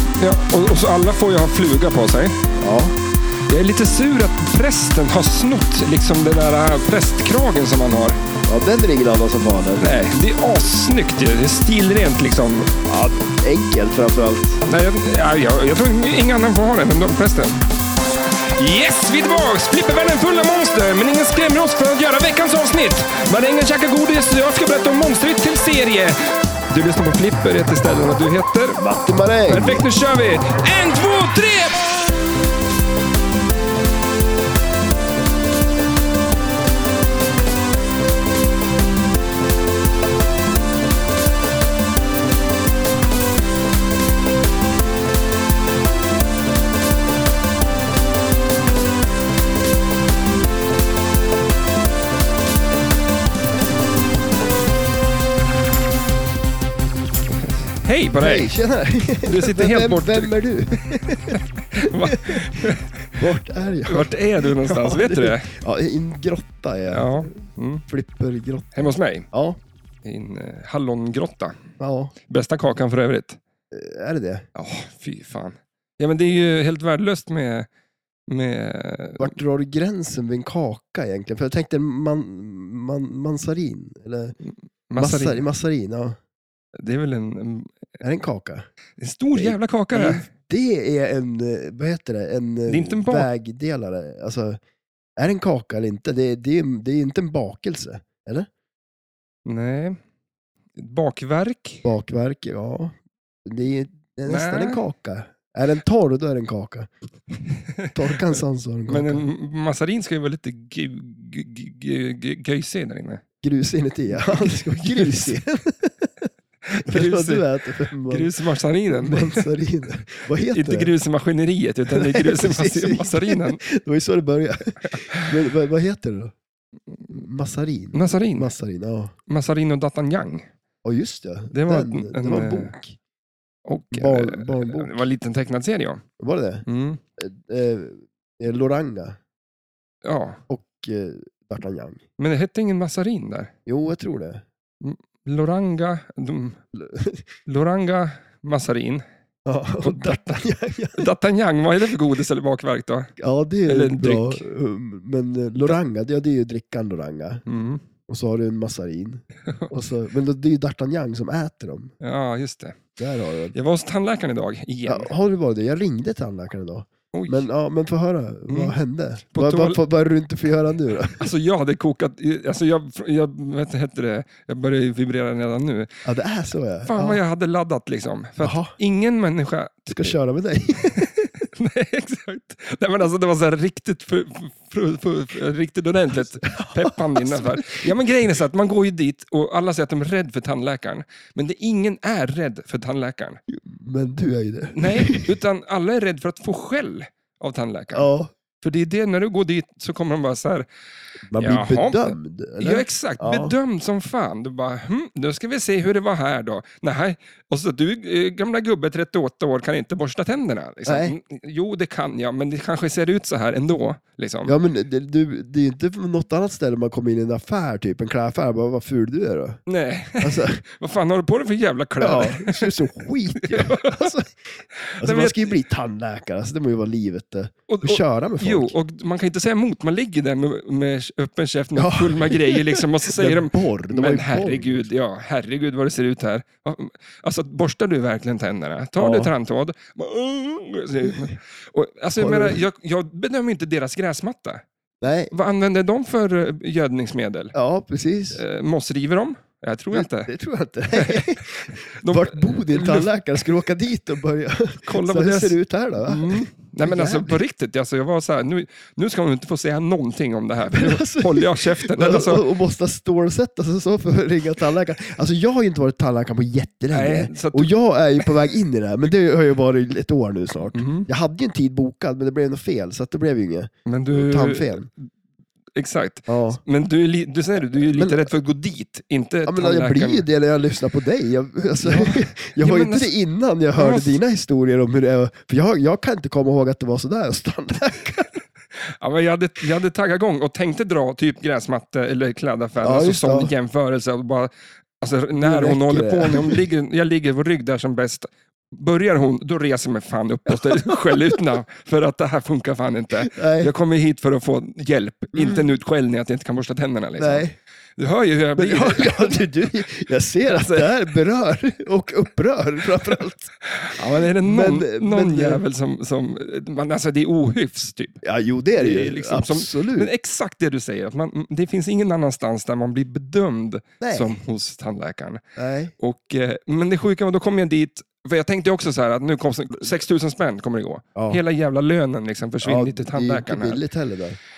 Ja, och, och så alla får ju ha fluga på sig. ja. Jag är lite sur att prästen har snott liksom den där äh, prästkragen som han har. Ja, den är ingen annan som har den. Nej, det är assnyggt ju. Det är stilrent liksom. Ja, enkel framförallt. Nej, jag, ja, jag, jag tror ingen annan får ha den än de prästen. Yes, vi är tillbaks! Flippervärlden full av monster, men ingen skrämmer oss för att göra veckans avsnitt. Marängen käkar godis och jag ska berätta om monstret till serie. Du lyssnar på Flipper, heter ställen och du heter? Matte Maräng! Perfekt, nu kör vi! En, två, tre! Hej på dig! Hej, tjena! Du sitter helt vem, bort. Vem är du? Va- Vart är jag? Vart är du någonstans? Ja, Vet du det? Ja, i en grotta är jag. Ja. Mm. Flippergrotta. Hemma hos mig, Ja. i en eh, hallongrotta. ja, Bästa kakan för övrigt. är det det? Ja, fy fan. Ja, men det är ju helt värdelöst med... med... eh, Vart drar du gränsen vid en kaka egentligen? För jag tänkte man, man, mansarin, eller massarin. massarin, massarin ja. Det är väl en, en, Är det en kaka? en stor Det- jävla kaka det. här. Det är en, eh, vad heter det, en, eh, är inte en bak- vägdelare. Alltså, är det en kaka eller inte? Det, det, är- det är inte en bakelse. Nej. Ett bakverk. Bakverk, ja. Det är, det är nästan Nej. en kaka. Är den torr, då är det en kaka. Torkar en sån så är det en kaka. Men en massarin ska ju vara lite gu- gu- gu- gu- gu- göjsig där inne. Grus inuti, ja. Det ska vara grus i. Grus. Vad Grus, du äter för man- grus i massarinen. mansariner. Vad heter Inte det? grus i maskineriet, utan det är Nej, grus i precis. mass- massarinen. Det var ju så det började. Men, vad, vad heter det då? Massarin? Massarin. Massarin, ja. Massarin och D'Artagnan. Ja, just det. Det var den, en- det var en en, eh, bok. Och, Barn- eh, barnbok. Det var en liten tecknad serie, ja. Var det det? Mm. Eh, eh, Loranga ja. och eh, D'Artagnan. Men det hette ingen massarin där? Jo, jag tror det. Loranga, de, Loranga massarin. Ja, och D'Artagnan. D'Artagnan, vad är det för godis eller bakverk då? Ja, det är Eller Eller en bra. dryck. Um, Men eh, Loranga, det, ja, det är ju drickan Loranga. Mm. Och så har du en massarin. Och så, men då- det är ju D'Artagnan som äter dem. Ja, just det. Där har du den. Jag var hos tandläkaren idag, igen. Ja, har du varit det? Jag ringde tandläkaren idag. Oj. Men, ja, men få höra, Mm. vad hände? På Vad, toal- vad, vad, vad är det du inte får göra nu då? Alltså jag hade kokat, alltså jag, jag vet, heter det, jag börjar ju vibrera redan nu. Ja, det är så ja. Fan ja. vad jag hade laddat liksom. För att Jaha. ingen människa... Ska köra med dig. Nej, exakt. Nej, men alltså det var så här riktigt, för, för, för, för, riktigt ordentligt peppande alltså. innanför. Ja, men grejen är så att man går ju dit och alla säger att de är rädda för tandläkaren. Men det, ingen är rädd för tandläkaren. Men du är ju det. Nej, utan alla är rädda för att få skäll av tandläkaren. Ja, För det är det, när du går dit så kommer de bara så här, man blir Jaha. bedömd. Eller? ja exakt, Ja. bedömd som fan. Du bara, hm, nu ska vi se hur det var här då. Nej, och så du eh, gamla gubbe 38 år kan inte borsta tänderna. Liksom. Nej. Mm, Jo, det kan jag, men det kanske ser ut så här ändå. Liksom. Ja men det, du, det är ju inte från något annat ställe man kommer in i en affär, typ en klädaffär, bara vad ful du är då. Nej, Alltså, vad fan har du på dig för jävla ja, kläder? det ser ut som skit ju. Alltså, alltså men man jag- ska ju bli tandläkare, alltså, det må ju vara livet det. Och, Och och, köra med folk. jo, och man kan inte säga emot, man ligger där med, med öppen käft med Ja. full med grejer liksom, och så säger de, porr, de har ju men porr. herregud, ja, herregud vad det ser ut här. Ja, Alltså, borstar du verkligen tänderna? Tar Ja. du tandtråd? Bara, "Åh!" Och, Alltså, jag, Har du- menar, jag, jag bedömer inte deras gräsmatta. Nej, Vad använder de för eh, gödningsmedel? ja precis. Eh, mossriver de? Jag tror inte. Det tror jag inte. De, Vart bor din tandläkare? Ska du åka dit och börja? kolla så vad hur deras... ser det ut här då? Mm. Nej men alltså på riktigt, alltså, jag var så här, nu, nu ska man inte få säga någonting om det här. för Nu Alltså- Mm. håller jag käften. Alltså, Och, och måste stålsätta sig så för att ringa tandläkaren. Alltså jag har ju inte varit tandläkare på jättelänge. Nej, så att- Och jag är ju på väg in i det här, men det har ju varit ett år nu snart. Mhm. Jag hade ju en tid bokad, men det blev något fel, så att det blev ju inget. men du, Tandfel. exakt. Ja. Men du, är li- du säger det, du är lite Men- rädd för att gå dit, inte Ja, men jag blir ju det när jag lyssnar på dig. Jag, alltså, men jag var ju inte alltså- det innan jag hörde alltså- dina historier om hur det är. För jag, jag kan inte komma ihåg att det var sådär hos tandläkaren. Ja, men jag, hade, jag hade taggat igång och tänkte dra typ gräsmatte eller klädaffär Ja, alltså, just som det. jämförelse. Och bara, Alltså när hon räcker håller på, det. när hon ligger, jag ligger på rygg där som bäst. Börjar hon, då reser jag mig fan uppåt. Jag är Självutna, för att det här funkar fan inte. Nej. Mm. Jag kommer hit för att få hjälp, inte en utskällning att jag inte kan borsta tänderna. Liksom. Nej. Du hör ju hur jag Men blir. jag, jag, du, du, jag ser Alltså- att det här berör och upprör framförallt. Ja, men är det någon, Men- någon men- jävel som... som man, alltså det är ohyfs typ. Ja, jo det är det Det ju. är liksom som- Absolut. Men exakt det du säger, att man, det finns ingen annanstans där man blir bedömd Nej. som hos tandläkaren. Nej. Och, eh, men det sjuka var, då kom jag dit, för jag tänkte också så här att nu kom 6 000 spänn kommer det gå. Ja. Hela jävla lönen liksom försvinner till tandläkaren. Det är inte här. billigt heller där.